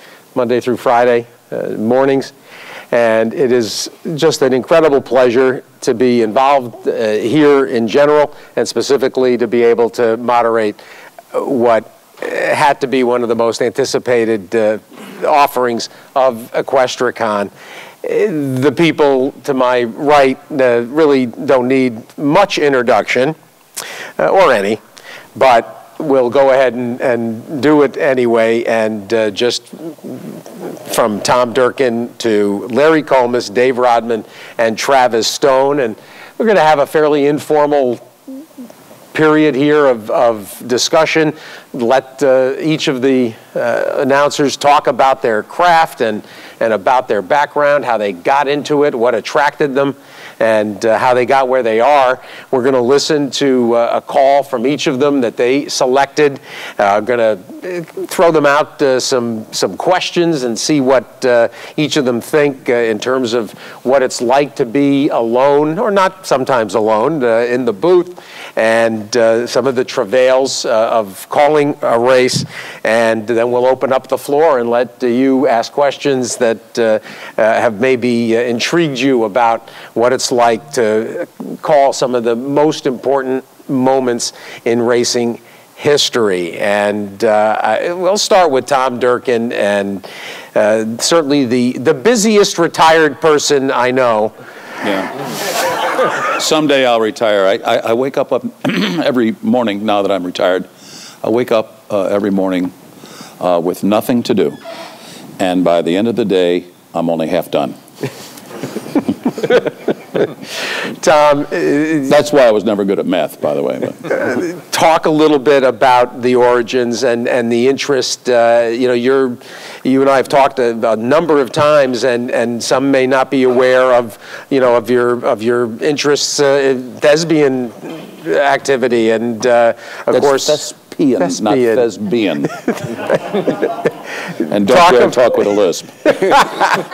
Monday through Friday uh, mornings. And it is just an incredible pleasure to be involved uh, here in general and specifically to be able to moderate what had to be one of the most anticipated uh, offerings of Equestricon. The people to my right uh, really don't need much introduction, uh, or any, but we'll go ahead and, and do it anyway. And uh, just from Tom Durkin to Larry Collmus, Dave Rodman, and Travis Stone. And we're going to have a fairly informal period here of, of discussion. Let uh, each of the uh, announcers talk about their craft and, and about their background, how they got into it, what attracted them and uh, how they got where they are. We're going to listen to uh, a call from each of them that they selected. Uh, going to throw them out uh, some some questions and see what uh, each of them think uh, in terms of what it's like to be alone or not sometimes alone in the booth and uh, some of the travails uh, of calling a race. And then we'll open up the floor and let you ask questions that uh, have maybe intrigued you about what it's like to call some of the most important moments in racing history. And uh, I, we'll start with Tom Durkin, and uh, certainly the, the busiest retired person I know. Yeah. Someday I'll retire. I, I, I wake up, up every morning now that I'm retired. I wake up uh, every morning uh, with nothing to do. And by the end of the day, I'm only half done. Tom, uh, that's why I was never good at math, by the way. Uh, talk a little bit about the origins and, and the interest. Uh, you know, you're, you and I have talked a, a, number of times, and, and some may not be aware of, you know, of your of your interests, uh, thespian activity, and uh, of that's, course. That's thespian, thespian. not thespian. and don't talk, talk with a lisp.